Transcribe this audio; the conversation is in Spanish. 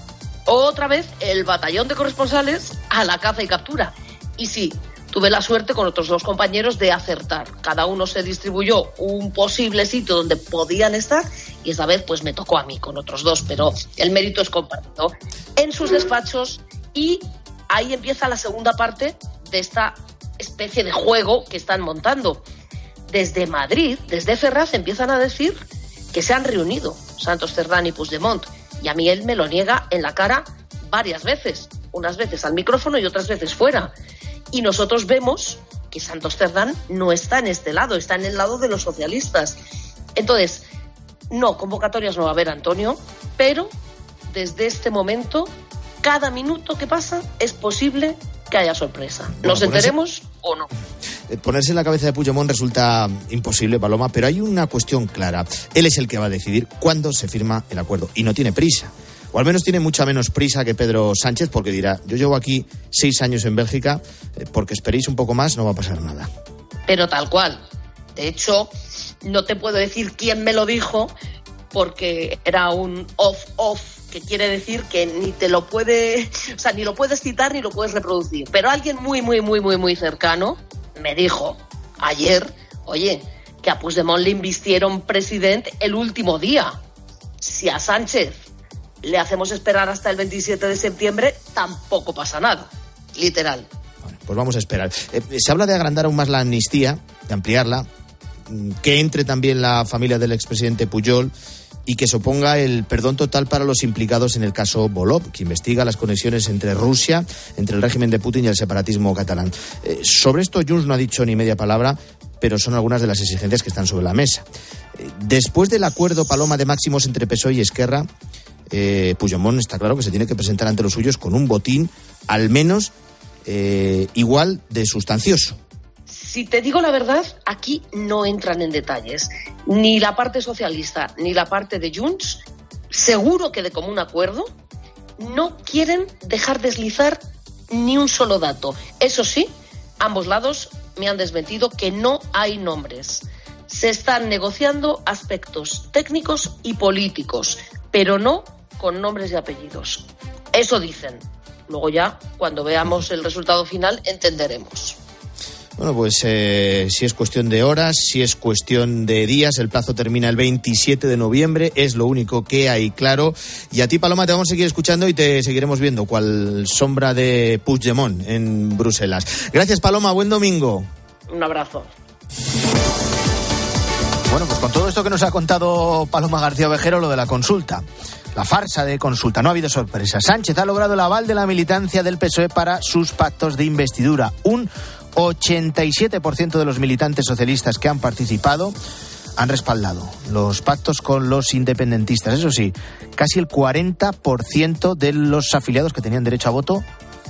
otra vez, el batallón de corresponsales a la caza y captura. Y sí, tuve la suerte con otros dos compañeros de acertar. Cada uno se distribuyó un posible sitio donde podían estar y esta vez pues me tocó a mí con otros dos, pero el mérito es compartido. En sus despachos y ahí empieza la segunda parte de esta especie de juego que están montando. Desde Madrid, desde Ferraz, empiezan a decir que se han reunido Santos Cerdán y Puigdemont. Y a mí él me lo niega en la cara varias veces, unas veces al micrófono y otras veces fuera. Y nosotros vemos que Santos Cerdán no está en este lado, está en el lado de los socialistas. Entonces, no, convocatorias no va a haber, Antonio, pero desde este momento, cada minuto que pasa es posible que haya sorpresa. ¿Nos enteremos o no? Eh, ponerse en la cabeza de Puigdemont resulta imposible, Paloma, pero hay una cuestión clara. Él es el que va a decidir cuándo se firma el acuerdo y no tiene prisa o al menos tiene mucha menos prisa que Pedro Sánchez, porque dirá, yo llevo aquí seis años en Bélgica, eh, porque esperéis un poco más, no va a pasar nada. Pero tal cual. De hecho, no te puedo decir quién me lo dijo, porque era un off-off que quiere decir que ni te lo puede, o sea, ni lo puedes citar ni lo puedes reproducir. Pero alguien muy, muy, muy, muy, muy cercano me dijo ayer, oye, que a Puigdemont le invistieron presidente el último día. Si a Sánchez le hacemos esperar hasta el 27 de septiembre, tampoco pasa nada. Literal. Pues vamos a esperar. Eh, se habla de agrandar aún más la amnistía, de ampliarla, mm, que entre también la familia del expresidente Puyol y que suponga el perdón total para los implicados en el caso Bolov, que investiga las conexiones entre Rusia, entre el régimen de Putin y el separatismo catalán. Eh, sobre esto Junts no ha dicho ni media palabra, pero son algunas de las exigencias que están sobre la mesa. Eh, después del acuerdo Paloma de máximos entre PSOE y Esquerra, eh, está claro que se tiene que presentar ante los suyos con un botín al menos eh, igual de sustancioso. Si te digo la verdad, aquí no entran en detalles. Ni la parte socialista ni la parte de Junts, seguro que de común acuerdo, no quieren dejar deslizar ni un solo dato. Eso sí, ambos lados me han desmentido que no hay nombres. Se están negociando aspectos técnicos y políticos, pero no con nombres y apellidos. Eso dicen. Luego ya, cuando veamos el resultado final, entenderemos. Bueno, pues eh, si es cuestión de horas, si es cuestión de días, el plazo termina el 27 de noviembre, es lo único que hay claro. Y a ti, Paloma, te vamos a seguir escuchando y te seguiremos viendo cual sombra de Puigdemont en Bruselas. Gracias, Paloma, buen domingo. Un abrazo. Bueno, pues con todo esto que nos ha contado Paloma García Ovejero, lo de la consulta. La farsa de consulta, no ha habido sorpresa. Sánchez ha logrado el aval de la militancia del PSOE para sus pactos de investidura. Un 87% de los militantes socialistas que han participado han respaldado los pactos con los independentistas. Eso sí, casi el 40% de los afiliados que tenían derecho a voto